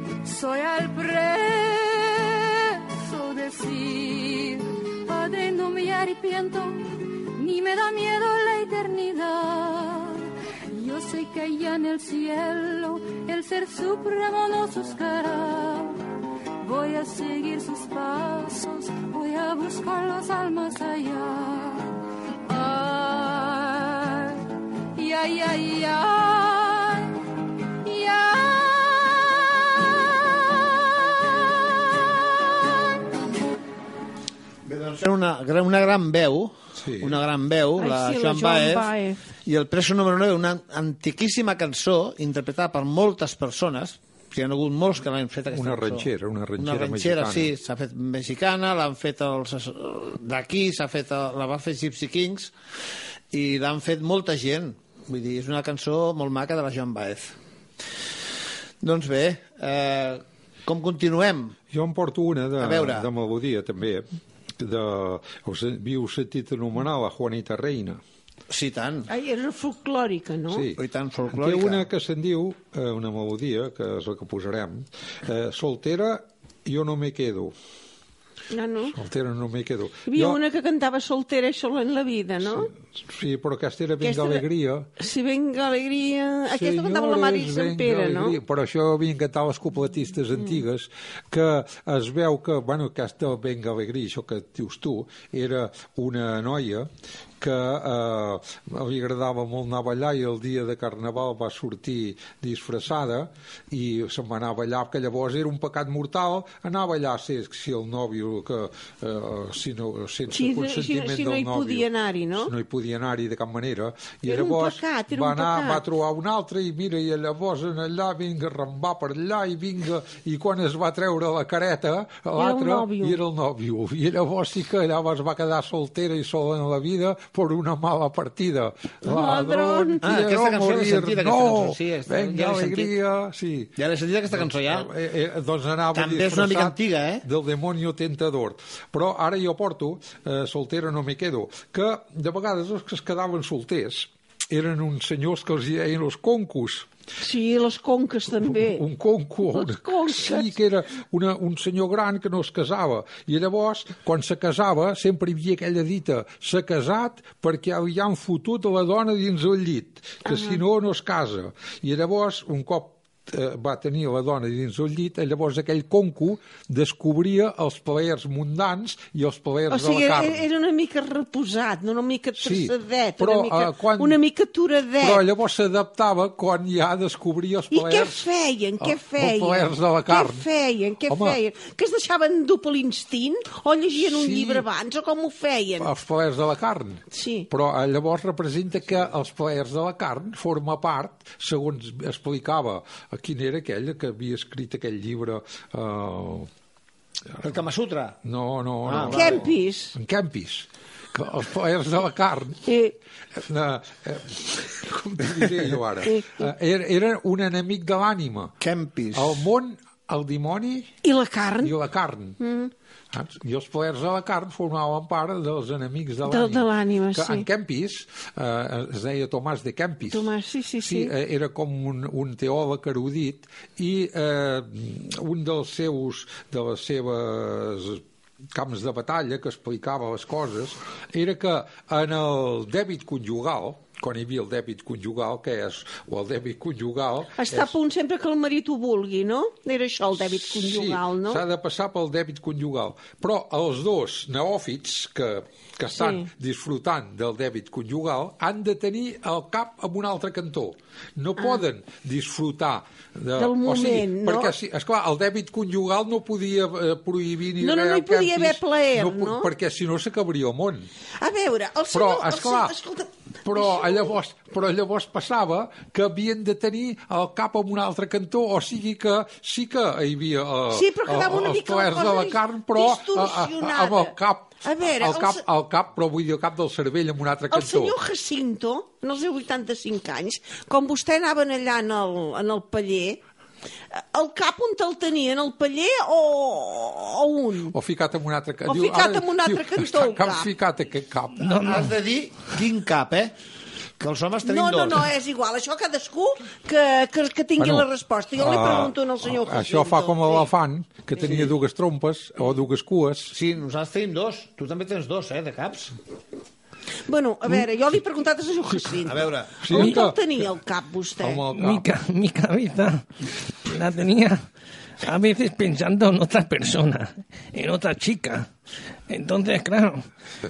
Soy al preso decir, Padre, no me arrepiento, ni me da miedo la eternidad. Yo sé que allá en el cielo el ser supremo nos buscará. Voy a seguir sus pasos, voy a buscarlos al más allá. Ay, ay, ay, ay, y Bé, doncs una, una gran veu, Sí. una gran veu, Ai, la sí, la Joan Joan Baez, Baez. I el preso número 9, una antiquíssima cançó interpretada per moltes persones, hi ha hagut molts que l'han fet aquesta Una cançó. ranxera, una ranxera Una ranxera, mexicana. sí, s'ha fet mexicana, l'han fet els... d'aquí, s'ha fet, la va fer Gypsy Kings, i l'han fet molta gent. Vull dir, és una cançó molt maca de la Joan Baez. Doncs bé, eh, com continuem? Jo em porto una de, de melodia, també. De, us havíeu sentit anomenar la Juanita Reina. Sí, tant. Ai, era folclòrica, no? Sí. I tant, Té folclòrica. una que se'n diu, eh, una melodia, que és la que posarem, eh, Soltera, jo no me quedo. Ah, no? Soltera no me quedo. Hi havia jo, una que cantava soltera i sola en la vida, no? Sí, però aquesta era Vinga Aquesta Alegria. Si venga alegria... Aquesta cantava la Mari Senyores, Sant Pere, no? alegria. Però això havien cantat les copletistes Mm. antigues, que es veu que, bueno, aquesta Venga Alegria, això que dius tu, era una noia que eh, li agradava molt anar a ballar i el dia de Carnaval va sortir disfressada i se'n va anar a ballar, que llavors era un pecat mortal anar a ballar si, si el nòvio que, eh, si no, sense Si- si- consentiment si no del hi nòvio. podia anar-hi, no? si no hi podia anar-hi de cap manera. I Era llavors pecat, va, un anar, va trobar un altre i mira, i llavors en allà vinga a rambar per allà i vinga, i quan es va treure la careta l'altre, i era el nòvio. I llavors sí que allà es va quedar soltera i sola en la vida per una mala partida Ladrón. Ah, aquesta quiero cançó l'he morir, sentit, aquesta no, cançó, sí, aquesta- venga ja alegria sí Ja l'he sentit aquesta cançó, ja. eh, eh, doncs anava També és una mica antiga, eh? del demonio tentador. Però ara jo porto eh, Soltera no me quedo, que de vegades els que es quedaven solters eren uns senyors que els deien els concus. Sí, les conques també. Un conco, o Les conques. sí, que era una, un senyor gran que no es casava. I llavors, quan se casava, sempre hi havia aquella dita, s'ha casat perquè han fotut a la dona dins el llit, que si no, no es casa. I llavors, un cop va tenir la dona dins el llit, eh, llavors aquell conco descobria els plaers mundans i els plaers O sigui, de la carn. era una mica reposat, no una mica Sí, traçadet, però, una, mica, eh, quan- una mica turadet. Però llavors s'adaptava quan ja descobria els I què plaers... feien? Què el- feien? Els plaers de la carn. Què feien? Què Home. feien? Que es deixaven dur per l'instint? O llegien un Sí. llibre abans? O com ho feien? els plaers de la carn. Sí. Però eh, llavors representa que els plaers de la carn forma part, segons explicava eh, quin era aquell que havia escrit aquell llibre... Eh, El Kama Sutra. no, no, Ah, no. Kempis. En Kempis. Que els plaers de la carn Eh, eh, eh, com te diré jo ara Sí. eh, era, era un enemic de l'ànima Kempis. el món, el dimoni I la carn? i la carn Mm. I els plaers de la carn formaven part dels enemics de De- l'ànima. de l'ànima, Que sí. En Kempis, eh, es deia Tomàs de Kempis. Tomàs, sí, sí, sí. eh, era com un, un teòleg erudit i eh, un dels seus, de les seves camps de batalla que explicava les coses era que en el dèbit conjugal quan hi havia el dèbit conjugal, que és, o el dèbit conjugal... Està a és, punt sempre que el marit ho vulgui, no? Era això el dèbit conjugal, sí, no? s'ha de passar pel dèbit conjugal. Però els dos neòfits que, que estan Sí. disfrutant del dèbit conjugal han de tenir el cap en un altre cantó. No poden disfrutar de, Ah. Del o sigui, moment, no? Perquè, sí, esclar, el dèbit conjugal no podia eh, prohibir ni No, no, no hi podia haver plaer, pu- no? Perquè si no s'acabaria el món. A veure, el Però, senyor... el esclar, senyor- escolta, però llavors, però llavors passava que havien de tenir el cap en un altre cantó, o sigui que sí que hi havia eh, Sí, però quedava una els cosa de la carn, però eh, eh, distorsionada. amb el cap, A veure, el el cap, el cap, però vull dir el cap del cervell en un altre El cantó. senyor Jacinto, en els seus 85 anys, quan vostè anaven allà en el, en el paller, el cap on te'l tenien, el paller o, o un? O ficat en un altre cantó. O ficat en un altre cantó, Està el cap cap. ficat aquest cap. No, no. Has de dir quin cap, eh? Que els homes tenim No, no, dos. no, és igual. Això cadascú que, que, que tingui Bueno, la resposta. Jo li ah, pregunto al senyor Jacinto. Això fa com l'elefant, que tenia dues trompes o dues cues. Sí, nosaltres tenim dos. Tu també tens dos, eh, de caps. Bueno, a veure, jo li he preguntat al senyor Jacinto. A veure, On te'l tenia el cap, vostè? Amb el cap. Mi, ca- mi cabeza la tenía a veces pensando en otra persona, en otra chica. Entonces, claro,